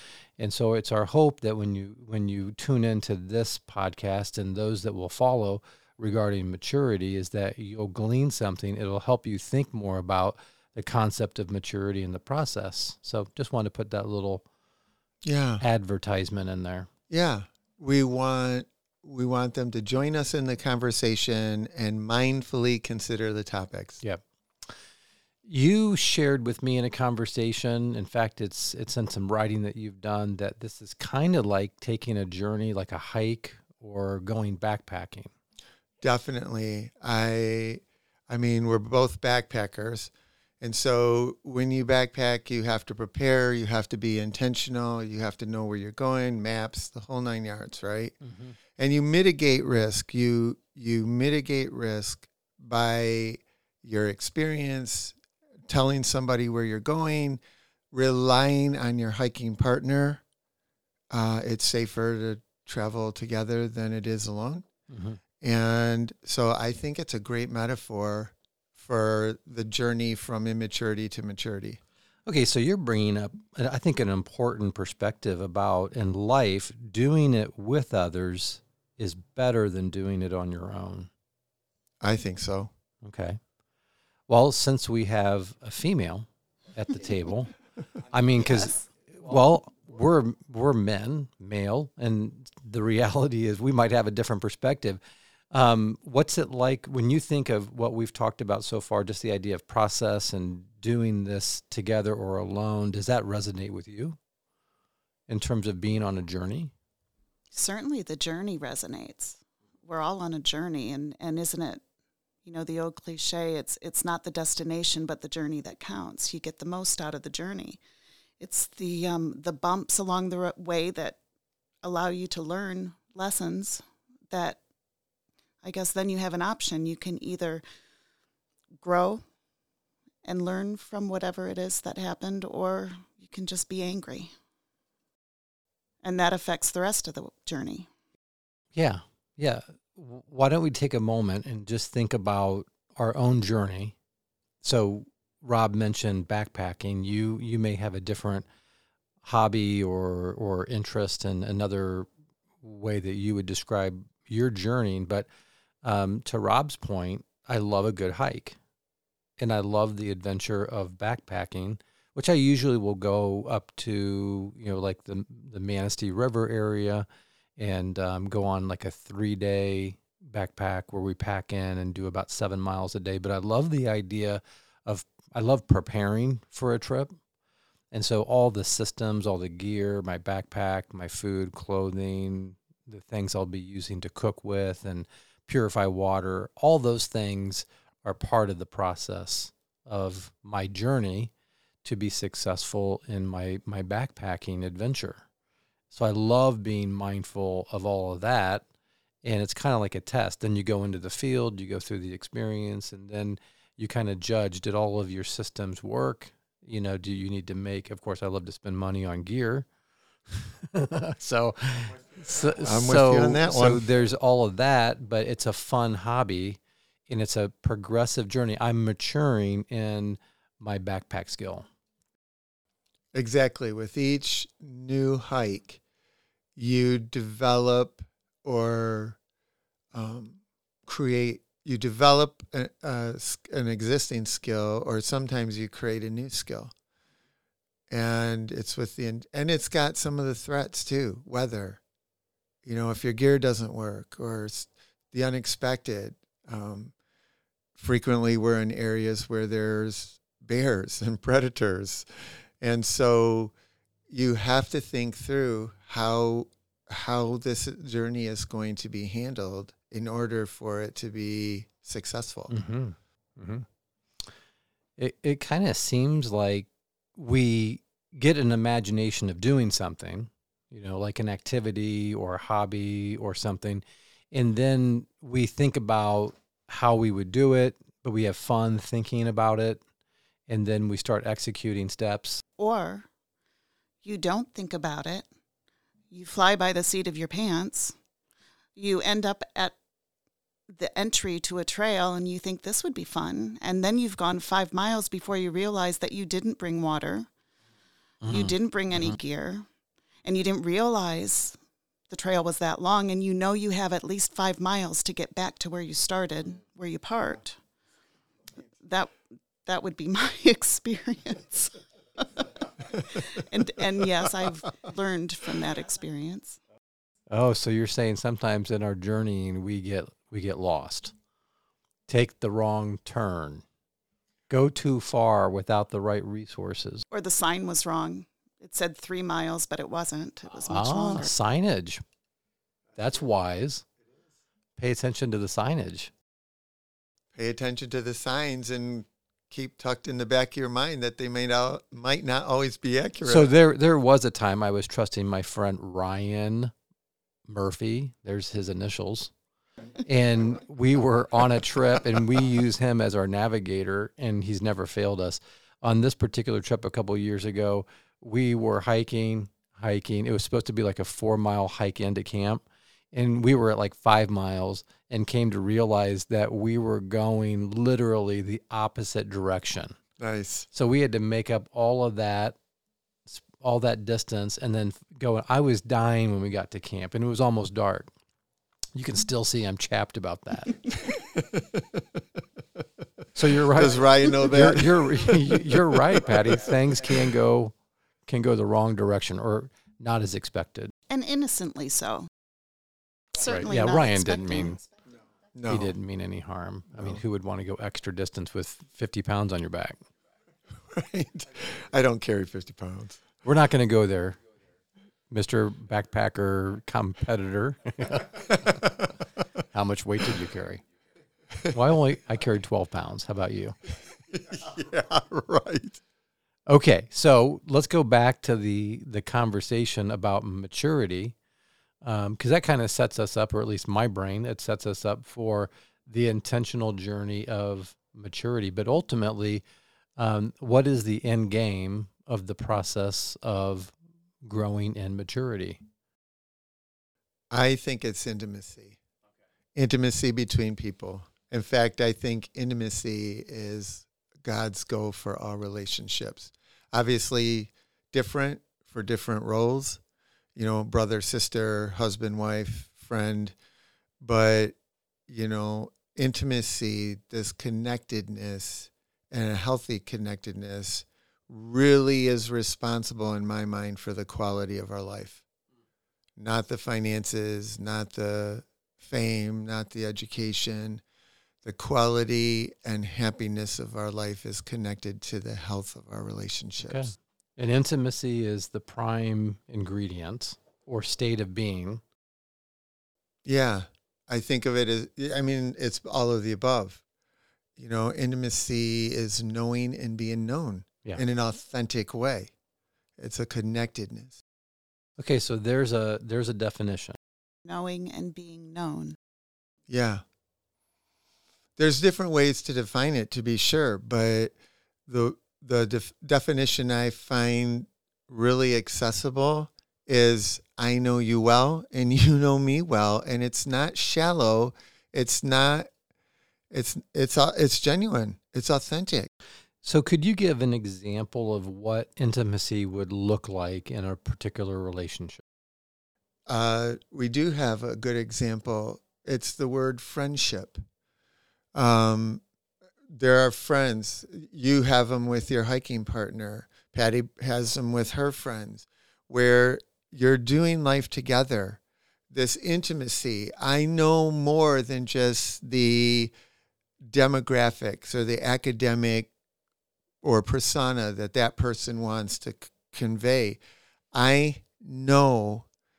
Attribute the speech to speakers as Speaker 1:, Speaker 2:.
Speaker 1: And so it's our hope that when you when you tune into this podcast and those that will follow regarding maturity is that you'll glean something. It'll help you think more about the concept of maturity in the process. So just want to put that little
Speaker 2: yeah.
Speaker 1: advertisement in there.
Speaker 2: Yeah. We want we want them to join us in the conversation and mindfully consider the topics.
Speaker 1: Yep. You shared with me in a conversation. In fact, it's it's in some writing that you've done that this is kind of like taking a journey, like a hike or going backpacking.
Speaker 2: Definitely. I I mean, we're both backpackers. And so when you backpack, you have to prepare, you have to be intentional, you have to know where you're going, maps, the whole nine yards, right? And you mitigate risk. You you mitigate risk by your experience, telling somebody where you're going, relying on your hiking partner. Uh, it's safer to travel together than it is alone.
Speaker 1: Mhm.
Speaker 2: And so I think it's a great metaphor for the journey from immaturity to maturity.
Speaker 1: Okay, so you're bringing up, uh, I think, an important perspective about in life, doing it with others is better than doing it on your own.
Speaker 2: I think so.
Speaker 1: Okay. Well, since we have a female at the table, I mean, because, well, we're we're men, male, and the reality is we might have a different perspective. Um, what's it like when you think of what we've talked about so far, just the idea of process and doing this together or alone? Does that resonate with you in terms of being on a journey?
Speaker 3: Certainly the journey resonates. We're all on a journey and, and isn't it, you know, the old cliche, it's it's not the destination but the journey that counts. You get the most out of the journey. It's the um, the bumps along the way that allow you to learn lessons that I guess then you have an option. You can either grow and learn from whatever it is that happened or you can just be angry. And that affects the rest of the journey.
Speaker 1: Yeah. Yeah. Why don't we take a moment and just think about our own journey? So Rob mentioned backpacking. You you may have a different hobby or or interest in another way that you would describe your journey, but um, to Rob's point, I love a good hike, and I love the adventure of backpacking, which I usually will go up to you know like the the Manistee River area and um, go on like a three day backpack where we pack in and do about seven miles a day. But I love the idea of, I love preparing for a trip. And so all the systems, all the gear, my backpack, my food, clothing, the things I'll be using to cook with and purify water, all those things are part of the process of my journey to be successful in my, my backpacking adventure. So I love being mindful of all of that. And it's kind of like a test. Then you go into the field, you go through the experience, and then you kind of judge did all of your systems work? You know, do you need to make, of course, I love to spend money on gear. so, so,
Speaker 2: I'm with
Speaker 1: so,
Speaker 2: you on that
Speaker 1: so there's all of that, but it's a fun hobby and it's a progressive journey. I'm maturing in my backpack skill.
Speaker 2: Exactly. With each new hike, you develop or um, create, you develop a, a an existing skill, or sometimes you create a new skill. And it's with the, and it's got some of the threats too weather. You know, if your gear doesn't work or the unexpected. Um, frequently, we're in areas where there's bears and predators and so you have to think through how how this journey is going to be handled in order for it to be successful.
Speaker 1: Mm-hmm. Mm-hmm. It it kind of seems like we get an imagination of doing something, you know, like an activity or a hobby or something, and then we think about how we would do it, but we have fun thinking about it, and then we start executing steps.
Speaker 3: Or you don't think about it. You fly by the seat of your pants. You end up at the entry to a trail and you think this would be fun. And then you've gone five miles before you realize that you didn't bring water, you mm-hmm. didn't bring any mm-hmm. gear, and you didn't realize the trail was that long. And you know you have at least five miles to get back to where you started, where you parked. That that would be my experience. and and yes, I've learned from that experience.
Speaker 1: Oh, so you're saying sometimes in our journeying we get we get lost. Take the wrong turn. Go too far without the right resources.
Speaker 3: Or the sign was wrong. It said three miles, but it wasn't. It was much
Speaker 1: ah,
Speaker 3: longer.
Speaker 1: signage. That's wise. Pay attention to the signage.
Speaker 2: Pay attention to the signs and keep tucked in the back of your mind that they may not might not always be accurate.
Speaker 1: So there there was a time I was trusting my friend Ryan Murphy. There's his initials. And we were on a trip and we use him as our navigator and he's never failed us. On this particular trip a couple years ago we were hiking hiking. It was supposed to be like a four mile hike into camp and we were at like five miles and came to realize that we were going literally the opposite direction.
Speaker 2: Nice.
Speaker 1: so we had to make up all of that all that distance and then go i was dying when we got to camp and it was almost dark you can still see i'm chapped about that so you're right
Speaker 2: Does Ryan know
Speaker 1: you're,
Speaker 2: that?
Speaker 1: you're you're right patty things can go can go the wrong direction or not as expected
Speaker 3: And innocently so. Certainly
Speaker 1: yeah
Speaker 3: not
Speaker 1: ryan didn't mean
Speaker 2: no.
Speaker 1: he didn't mean any harm i mean who would want to go extra distance with 50 pounds on your back
Speaker 2: Right. I don't carry 50 pounds.
Speaker 1: We're not going to go there, Mister Backpacker competitor. How much weight did you carry? Well, I only I carried twelve pounds. How about you?
Speaker 2: yeah, right.
Speaker 1: Okay, so let's go back to the the conversation about maturity, because that kind of sets us up, or at least my brain, it sets us up for the intentional journey of maturity. But ultimately, um, what is the end game of the process of growing in maturity?
Speaker 2: I think it's intimacy. Intimacy between people. In fact, I think intimacy is God's goal for all relationships. Obviously, different for different roles, you know, brother, sister, husband, wife, friend. But, you know, intimacy, this connectedness and a healthy connectedness really is responsible in my mind for the quality of our life not the finances, not the fame, not the education. The quality and happiness of our life is connected to the health of our relationships.
Speaker 1: Okay. And intimacy is the prime ingredient or state of being.
Speaker 2: Yeah. I think of it as, I mean, it's all of the above. You know, intimacy is knowing and being known
Speaker 1: Yeah.
Speaker 2: in an authentic way. It's a connectedness.
Speaker 1: Okay, so there's a there's a definition.
Speaker 3: Knowing and being known.
Speaker 2: Yeah. There's different ways to define it, to be sure, but the the def- definition I find really accessible is I know you well and you know me well, and it's not shallow. It's not. It's it's au- it's genuine. It's authentic.
Speaker 1: So could you give an example of what intimacy would look like in a particular relationship?
Speaker 2: Uh, we do have a good example. It's the word friendship. Um, there are friends. You have them with your hiking partner. Patty has them with her friends, where you're doing life together. This intimacy. I know more than just the demographics or the academic or persona that that person wants to c- convey. I know